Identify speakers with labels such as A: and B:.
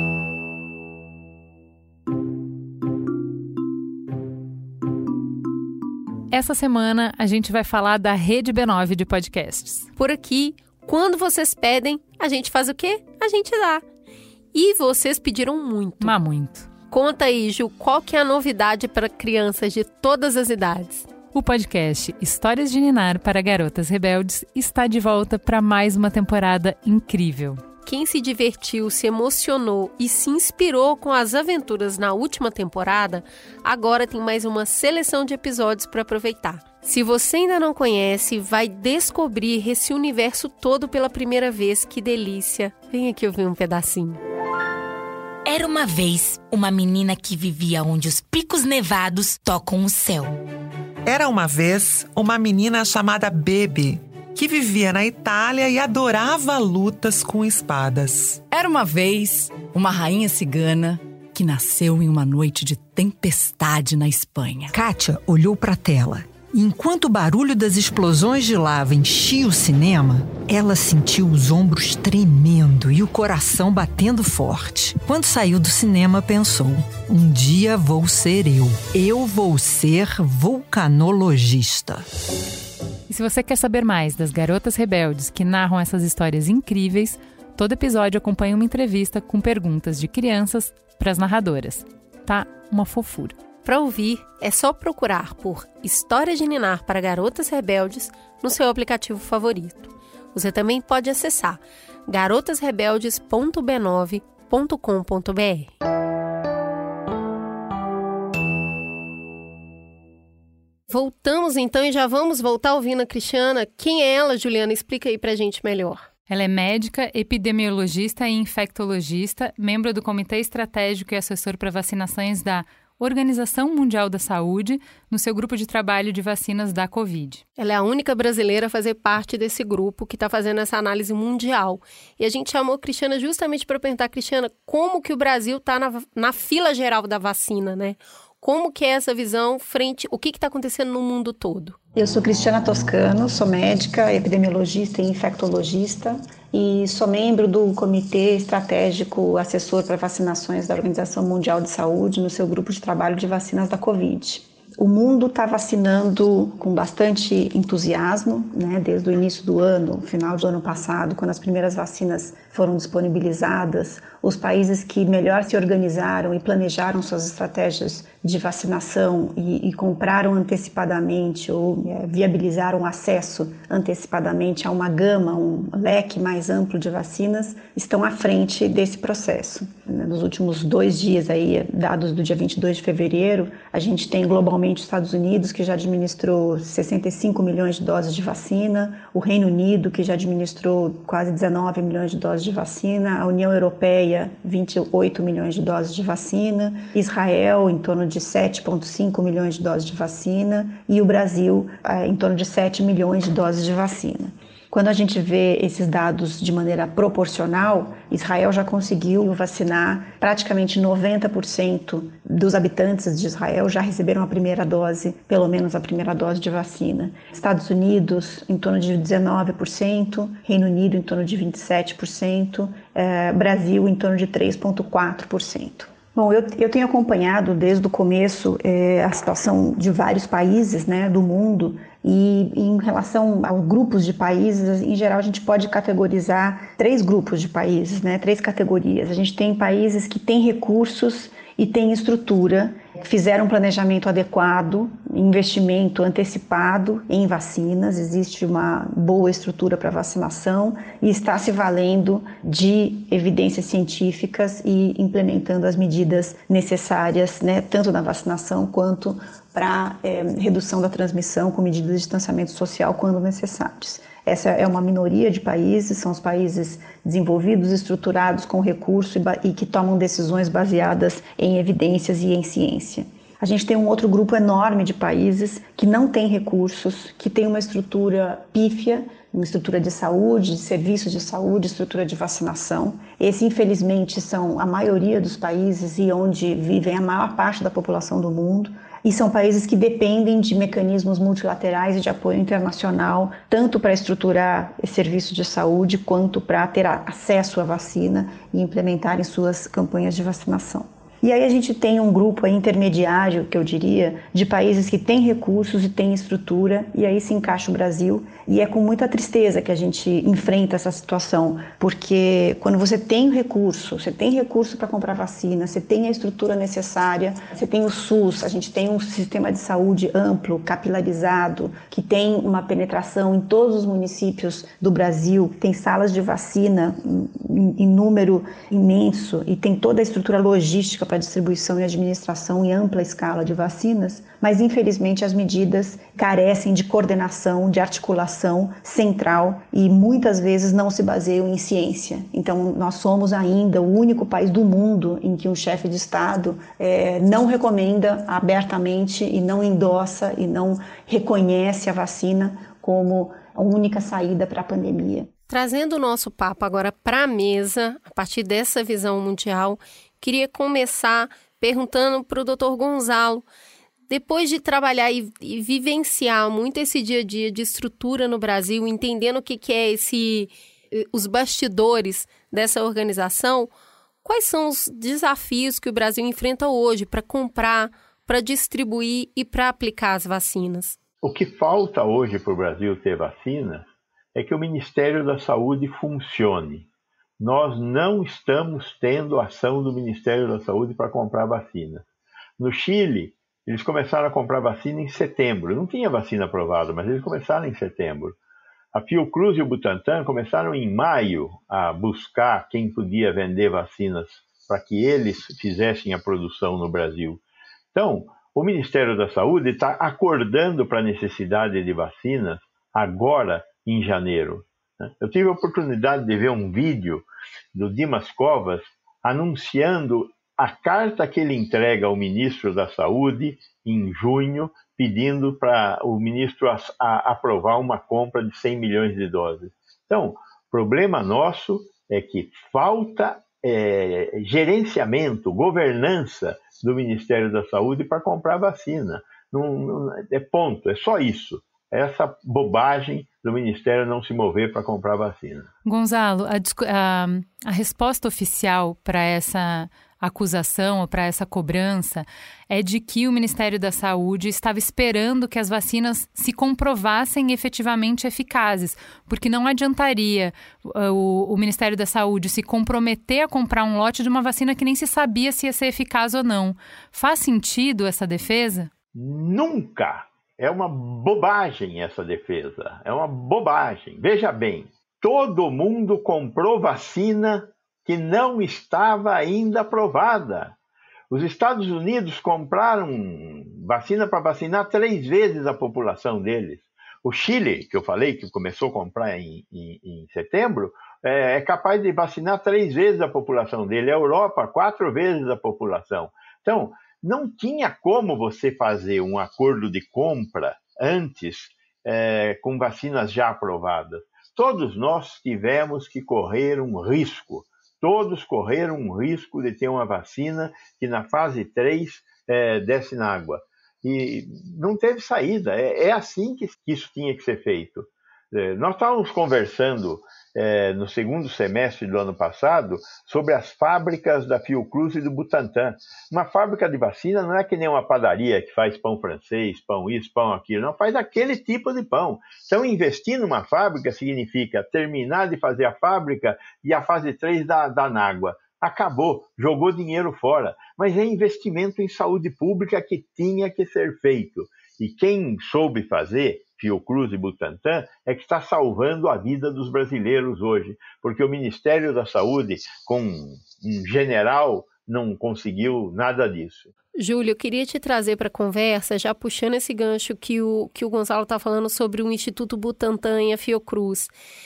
A: Essa semana a gente vai falar da Rede B9 de podcasts.
B: Por aqui, quando vocês pedem, a gente faz o quê? A gente dá. E vocês pediram muito.
A: Mas muito.
B: Conta aí, Ju, qual que é a novidade para crianças de todas as idades?
A: O podcast Histórias de Ninar para Garotas Rebeldes está de volta para mais uma temporada incrível.
B: Quem se divertiu, se emocionou e se inspirou com as aventuras na última temporada, agora tem mais uma seleção de episódios para aproveitar. Se você ainda não conhece, vai descobrir esse universo todo pela primeira vez. Que delícia! Vem aqui ouvir um pedacinho.
C: Era uma vez uma menina que vivia onde os picos nevados tocam o céu.
D: Era uma vez uma menina chamada Bebe que vivia na Itália e adorava lutas com espadas.
E: Era uma vez uma rainha cigana que nasceu em uma noite de tempestade na Espanha.
F: Kátia olhou para a tela. Enquanto o barulho das explosões de lava enchia o cinema, ela sentiu os ombros tremendo e o coração batendo forte. Quando saiu do cinema, pensou: um dia vou ser eu. Eu vou ser vulcanologista.
A: E se você quer saber mais das garotas rebeldes que narram essas histórias incríveis, todo episódio acompanha uma entrevista com perguntas de crianças para as narradoras. Tá uma fofura.
B: Para ouvir, é só procurar por História de Ninar para Garotas Rebeldes no seu aplicativo favorito. Você também pode acessar garotasrebeldes.b9.com.br. Voltamos então e já vamos voltar ouvindo a Cristiana. Quem é ela, Juliana? Explica aí pra gente melhor.
A: Ela é médica, epidemiologista e infectologista, membro do Comitê Estratégico e assessor para vacinações da Organização Mundial da Saúde, no seu grupo de trabalho de vacinas da Covid.
B: Ela é a única brasileira a fazer parte desse grupo que está fazendo essa análise mundial. E a gente chamou a Cristiana justamente para perguntar, Cristiana, como que o Brasil está na, na fila geral da vacina, né? Como que é essa visão frente o que está acontecendo no mundo todo?
G: Eu sou Cristiana Toscano, sou médica, epidemiologista e infectologista e sou membro do Comitê Estratégico Assessor para Vacinações da Organização Mundial de Saúde no seu grupo de trabalho de vacinas da Covid. O mundo está vacinando com bastante entusiasmo, né, desde o início do ano, final do ano passado, quando as primeiras vacinas foram disponibilizadas. Os países que melhor se organizaram e planejaram suas estratégias de vacinação e, e compraram antecipadamente ou é, viabilizaram acesso antecipadamente a uma gama, um leque mais amplo de vacinas, estão à frente desse processo. Nos últimos dois dias, aí, dados do dia 22 de fevereiro, a gente tem globalmente os Estados Unidos, que já administrou 65 milhões de doses de vacina, o Reino Unido, que já administrou quase 19 milhões de doses de vacina, a União Europeia, 28 milhões de doses de vacina, Israel, em torno de de 7,5 milhões de doses de vacina e o Brasil é, em torno de 7 milhões de doses de vacina. Quando a gente vê esses dados de maneira proporcional, Israel já conseguiu vacinar praticamente 90% dos habitantes de Israel já receberam a primeira dose, pelo menos a primeira dose de vacina. Estados Unidos, em torno de 19%, Reino Unido, em torno de 27%, eh, Brasil, em torno de 3,4%. Bom, eu, eu tenho acompanhado desde o começo é, a situação de vários países né, do mundo e em relação aos grupos de países, em geral a gente pode categorizar três grupos de países, né, três categorias. A gente tem países que têm recursos e têm estrutura fizeram um planejamento adequado, investimento antecipado em vacinas, existe uma boa estrutura para vacinação e está se valendo de evidências científicas e implementando as medidas necessárias, né, tanto na vacinação quanto para é, redução da transmissão com medidas de distanciamento social quando necessários. Essa é uma minoria de países, são os países desenvolvidos, estruturados com recurso e, e que tomam decisões baseadas em evidências e em ciência. A gente tem um outro grupo enorme de países que não tem recursos, que tem uma estrutura pífia, uma estrutura de saúde, de serviços de saúde, estrutura de vacinação. Esse, infelizmente, são a maioria dos países e onde vivem a maior parte da população do mundo e são países que dependem de mecanismos multilaterais e de apoio internacional, tanto para estruturar serviços de saúde quanto para ter acesso à vacina e implementarem suas campanhas de vacinação. E aí a gente tem um grupo intermediário, que eu diria, de países que têm recursos e têm estrutura, e aí se encaixa o Brasil. E é com muita tristeza que a gente enfrenta essa situação, porque quando você tem recurso, você tem recurso para comprar vacina, você tem a estrutura necessária, você tem o SUS, a gente tem um sistema de saúde amplo, capilarizado, que tem uma penetração em todos os municípios do Brasil, tem salas de vacina em, número imenso e tem toda a estrutura logística para distribuição e administração em ampla escala de vacinas, mas infelizmente as medidas carecem de coordenação, de articulação central e muitas vezes não se baseiam em ciência. Então, nós somos ainda o único país do mundo em que um chefe de Estado é, não recomenda abertamente e não endossa e não reconhece a vacina como a única saída para a pandemia.
B: Trazendo o nosso papo agora para a mesa, a partir dessa visão mundial, queria começar perguntando para o doutor Gonzalo, depois de trabalhar e, e, vivenciar muito esse dia a dia de estrutura no Brasil, entendendo o que, que é esse eh, os bastidores dessa organização, quais são os desafios que o Brasil enfrenta hoje para comprar, para distribuir e para aplicar as vacinas?
H: O que falta hoje para o Brasil ter vacina é que o Ministério da Saúde funcione nós não estamos tendo ação do Ministério da Saúde para comprar vacina. No Chile, eles começaram a comprar vacina em setembro. Não tinha vacina aprovada, mas eles começaram em setembro. A Fiocruz e o Butantan começaram em maio a buscar quem podia vender vacinas para que eles fizessem a produção no Brasil. Então, o Ministério da Saúde está acordando para a necessidade de vacinas agora em janeiro. Né? Eu tive a oportunidade de ver um vídeo do Dimas Covas anunciando a carta que ele entrega ao ministro da Saúde em junho, pedindo para o ministro a, a aprovar uma compra de 100 milhões de doses. Então, problema nosso é que falta é, gerenciamento, governança do Ministério da Saúde para comprar vacina. Não, não, é ponto, é só isso essa bobagem do Ministério não se mover para comprar vacina.
A: Gonzalo, a, a, a resposta oficial para essa acusação ou para essa cobrança é de que o Ministério da Saúde estava esperando que as vacinas se comprovassem efetivamente eficazes, porque não adiantaria o, o, Ministério da Saúde se comprometer a comprar um lote de uma vacina que nem se sabia se ia ser eficaz ou não. Faz sentido essa defesa?
H: Nunca! É uma bobagem essa defesa. É uma bobagem. Veja bem, todo mundo comprou vacina que não estava ainda aprovada. Os Estados Unidos compraram vacina para vacinar três vezes a população deles. O Chile, que eu falei que começou a comprar em, em, em setembro, é, é, capaz de vacinar três vezes a população dele. A Europa, quatro vezes a população. Então, não tinha como você fazer um acordo de compra antes é, com vacinas já aprovadas. Todos nós tivemos que correr um risco. Todos correram um risco de ter uma vacina que na fase 3 é, desce na água. E não teve saída. É, é assim que, que isso tinha que ser feito. É, nós estávamos conversando é, no segundo semestre do ano passado sobre as fábricas da Fiocruz e do Butantan. Uma fábrica de vacina não é que nem uma padaria que faz pão francês, pão isso, pão aquilo, não, faz aquele tipo de pão. Então, investir numa fábrica significa terminar de fazer a fábrica e a fase 3 da, da água. acabou, jogou dinheiro fora. Mas é investimento em saúde pública que tinha que ser feito. E quem soube fazer, Fiocruz e Butantan, é que está salvando a vida dos brasileiros hoje. Porque o Ministério da Saúde, com um general não conseguiu nada disso.
B: Júlio, eu queria te trazer para a conversa, já puxando esse gancho que o, que o Gonzalo está falando sobre o Instituto Butantan e a Fiocruz.